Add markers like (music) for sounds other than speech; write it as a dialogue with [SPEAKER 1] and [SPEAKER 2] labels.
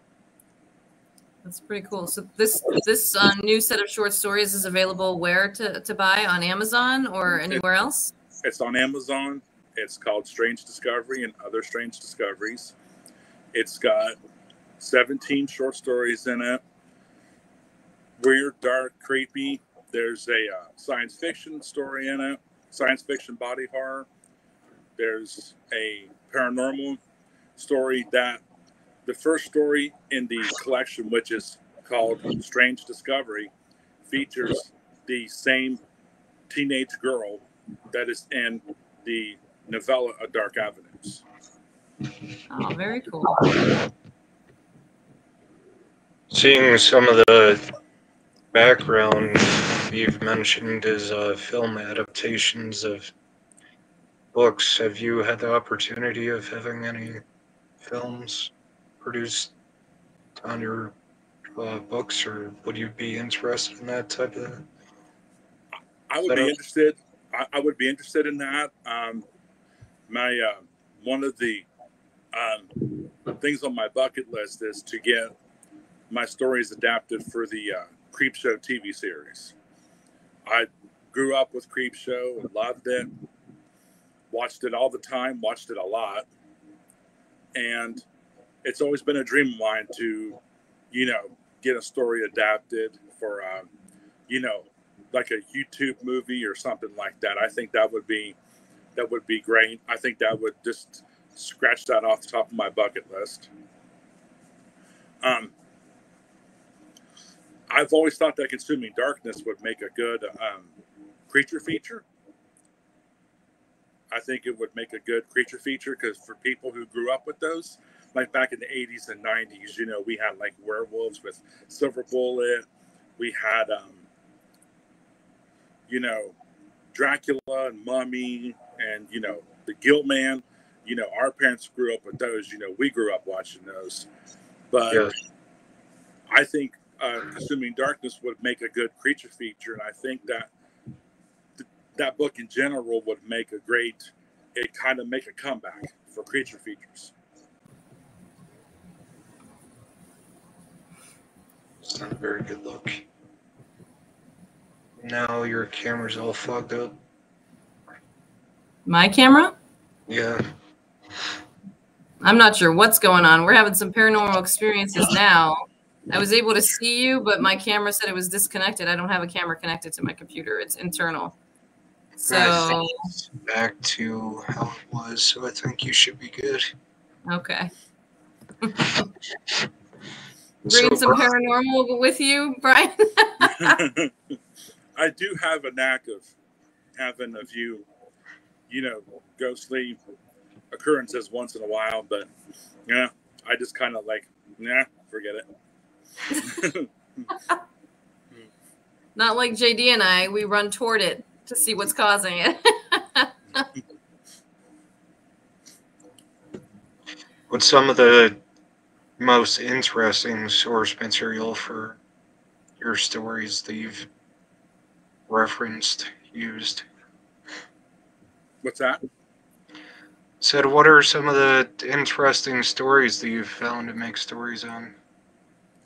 [SPEAKER 1] That's pretty cool. So this this uh, new set of short stories is available where to, to buy on Amazon or anywhere else?
[SPEAKER 2] It's on Amazon. It's called Strange Discovery and Other Strange Discoveries. It's got 17 short stories in it. Weird, dark, creepy. There's a uh, science fiction story in it, science fiction body horror. There's a paranormal story that the first story in the collection, which is called Strange Discovery, features the same teenage girl that is in the novella A Dark Avenues.
[SPEAKER 1] Oh, very cool.
[SPEAKER 3] Seeing some of the background you've mentioned is uh, film adaptations of books. Have you had the opportunity of having any films produced on your uh, books, or would you be interested in that type of?
[SPEAKER 2] I would be interested. I, I, would be interested in that. Um, my uh, one of the um, things on my bucket list is to get my stories adapted for the uh, Creepshow TV series. I grew up with Creepshow and loved it. Watched it all the time. Watched it a lot, and it's always been a dream of mine to, you know, get a story adapted for, um, you know, like a YouTube movie or something like that. I think that would be that would be great. I think that would just scratch that off the top of my bucket list. Um, I've always thought that Consuming Darkness would make a good um, creature feature. I think it would make a good creature feature because for people who grew up with those, like back in the 80s and 90s, you know, we had like werewolves with Silver Bullet. We had, um, you know, Dracula and Mummy and, you know, the Gill Man. You know, our parents grew up with those. You know, we grew up watching those. But yes. I think uh, Consuming Darkness would make a good creature feature. And I think that th- that book in general would make a great, it kind of make a comeback for creature features.
[SPEAKER 3] It's not a very good look. Now your camera's all fogged up.
[SPEAKER 1] My camera?
[SPEAKER 3] Yeah.
[SPEAKER 1] I'm not sure what's going on. We're having some paranormal experiences now. I was able to see you, but my camera said it was disconnected. I don't have a camera connected to my computer. It's internal. So
[SPEAKER 3] back to how it was. So I think you should be good.
[SPEAKER 1] Okay. (laughs) bring so, some paranormal with you, Brian? (laughs)
[SPEAKER 2] I do have a knack of having a few, you know, ghostly occurrences once in a while, but yeah, I just kind of like, nah, forget it.
[SPEAKER 1] Not like JD and I, we run toward it to see what's causing it. (laughs)
[SPEAKER 3] What's some of the most interesting source material for your stories that you've referenced, used?
[SPEAKER 2] What's that?
[SPEAKER 3] Said, what are some of the interesting stories that you've found to make stories on?